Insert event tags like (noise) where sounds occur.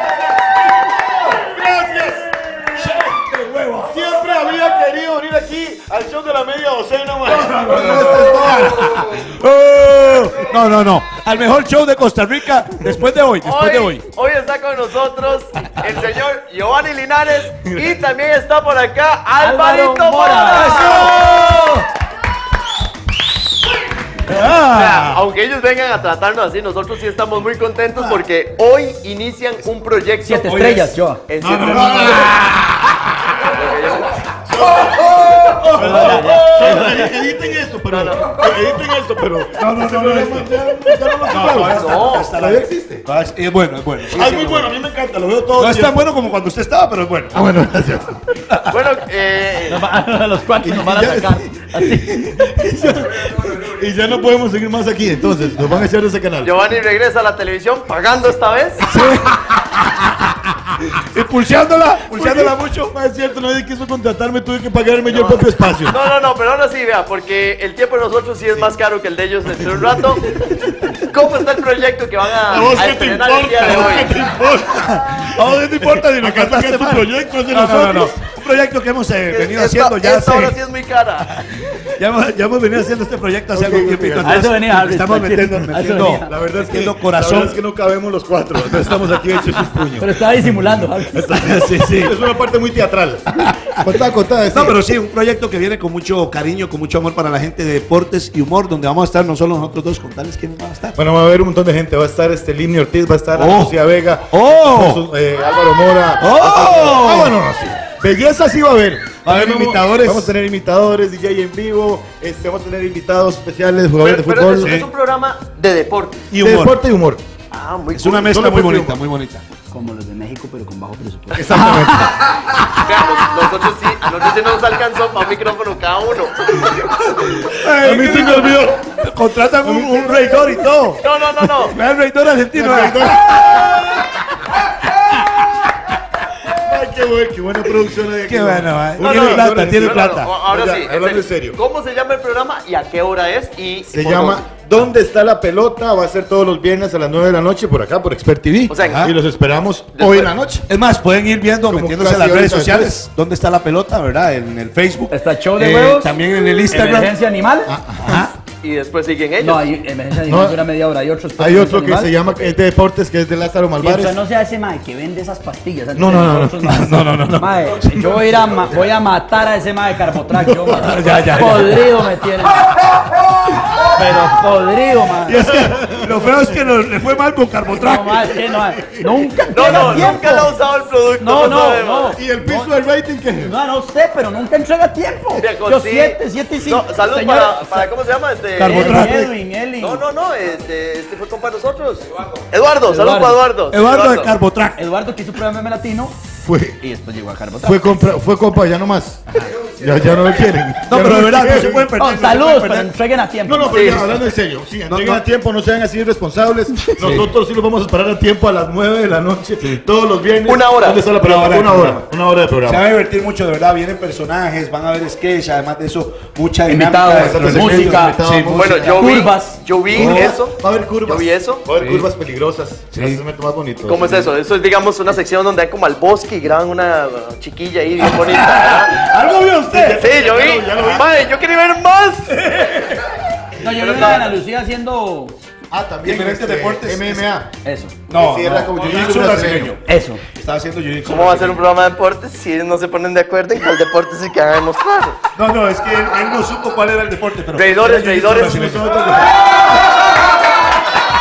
¡Gracias! Siempre había querido venir aquí al show de la media docena, (laughs) No, no, no. Al mejor show de Costa Rica después de hoy, después de hoy. hoy está con nosotros el señor Giovanni Linares y también está por acá Alvarito Mora. O sea, aunque ellos vengan a tratarnos así, nosotros sí estamos muy contentos porque hoy inician un proyecto. Siete estrellas, yo. En siete (laughs) Editen esto, pero. Editen esto, pero. No, no, no, no. No, ¿Todavía existe? Es, es bueno, es bueno. Sí, Ah, es sí, muy bueno, a mí me encanta, lo veo todo. No es tan bueno como cuando usted estaba, pero es bueno. Ah, bueno, gracias. Bueno, eh, (laughs) los cuatro nos van a sacar. Así. Y ya no podemos seguir más aquí, entonces nos van a echar de ese canal. Giovanni regresa a la televisión pagando esta vez. (laughs) Y pulseándola, pulseándola mucho. No es cierto, nadie quiso contratarme, tuve que pagarme yo el propio espacio. No, no, no, pero ahora sí, vea, porque el tiempo de nosotros sí es más caro que el de ellos dentro de un rato. ¿Cómo está el proyecto que van a, ¿A vos a qué te estrenar importa? el día de ¿A vos qué te hoy? importa? ¿A vos qué te importa (laughs) si lo Acá cantaste está tu mal. proyecto es de No, no, no, nosotros? Proyecto que hemos eh, venido Esta- haciendo ya esta ahora sí hace. es muy cara. (laughs) Ya hemos, ya hemos venido haciendo este proyecto hace Ok, algún tiempo. ok. A eso venía, Harris, Estamos metiendo, metiendo, venía. La verdad es que La corazón. verdad es que no cabemos los cuatro, entonces estamos aquí hechos un puño. Pero estaba disimulando. (laughs) Sí, sí. Es una parte muy teatral. Contá, contá. No, pero sí, un proyecto que viene con mucho cariño, con mucho amor para la gente de deportes y humor, donde vamos a estar no solo nosotros dos, contarles quiénes van a estar. Bueno, va a haber un montón de gente. Va a estar este Lini Ortiz, va a estar Oh. Lucía Vega, Oh. Jesús, eh, Álvaro Mora. Oh. Ah, bueno, no, sí. Belleza sí va a haber. Va a haber También imitadores. Vamos a tener imitadores, DJ en vivo. Este, vamos a tener invitados especiales, jugadores Pero, de pero fútbol. es, es un programa de deporte. Y de humor. deporte y humor. Ah, muy Es cool. una mezcla muy bonita, muy bonita. Como los de México, pero con bajo presupuesto. Exactamente. (laughs) Nos- nosotros sí, nosotros sí nos alcanzó para un micrófono cada uno. a mí sí me olvidó. Contratan un, un reidor y todo. No, no, no, no. Ve el reidor argentino. Ay, (laughs) qué, buen- qué buena producción hay aquí. Qué bueno. No, tiene no, plata, no, tiene plata. no, Ahora Oiga, sí, hablando en serio. ¿Cómo se llama el programa y a qué hora es? Y Se llama dónde? ¿Dónde está la pelota? Va a ser todos los viernes a las 9 de la noche por acá, por Expert TV. O sea, y los esperamos Después. hoy en la noche. Es más, pueden ir viendo, Como metiéndose en las redes sociales, después. dónde está la pelota, ¿verdad? En el Facebook. Está show de Eh, huevos. También en el Instagram. Emergencia animal. Ajá. Y después siguen ellos. No, hay emergencia animal No. dura media hora. Hay otros. Hay otro que se llama es de deportes, que es de Lázaro Malvares. no sea ese mae que vende esas pastillas. No, de no, no, no. (laughs) No, no, no, no. Mae, yo voy a ir a, voy a matar a ese mae de Carbotrack. Yo, mae. (laughs) Ya, ya, ya. Podrido me tiene. (laughs) Pero podrido, mae. Y es que lo feo es que nos- le fue mal con Carbotrack. No, es que no. Nunca. No, no, tiempo. nunca le ha usado el producto. No, no, no. Y el piso del rating que No, no sé, pero nunca entrega tiempo. Viejo, Yo sí. siete, siete y cinco. No, salud Señora, para, para, ¿cómo se llama? Este, Carbotrack. Edwin, Eli. No, no, no, este, este fue compa de nosotros. Eduardo, salud Eduardo. para Eduardo. Eduardo de Carbotrack. Eduardo que hizo prueba meme latino fue, y después llegó a Carbotrack. fue, compra, fue compa, ya no más. Ya, ya no lo quieren. No, pero de verdad, no se pueden perder. No, saludos, pero entreguen a tiempo. No, no, pero Sí, ya, sí. hablando en serio, sí, no. a tiempo, no sean así irresponsables. Nosotros sí los vamos a esperar a tiempo a las 9 de la noche, todos los viernes. Una hora. ¿Dónde está la pelota? Una hora de Una hora, programa. de Se van a programa. divertir mucho, de verdad. Vienen personajes, van a ver sketch, además de eso, mucha dinámica. Música. invitados, Sí, música. Bueno, yo vi, Curvas. yo vi Oh, eso. Va a haber curvas. Yo vi eso. Va a haber curvas peligrosas. Sí. Más bonito. ¿Cómo es eso? Eso es, digamos, una sección donde hay como al bosque y graban una chiquilla ahí bien bonita. (laughs) ¿Algo vio usted? Sí, yo vi. ya lo yo quería ver más. (laughs) No, yo vi una Ana Lucía haciendo Ah, también. Diferentes este, deportes. MMA. eso. No, como jiu-jitsu brasileño. Eso. Estaba haciendo jiu-jitsu ¿Cómo va a ser un programa de deportes si ellos no se ponen de acuerdo en cuál deporte es el que van a demostrar? No, no, es que él, él no supo cuál era el deporte, pero... Reidores, era (laughs)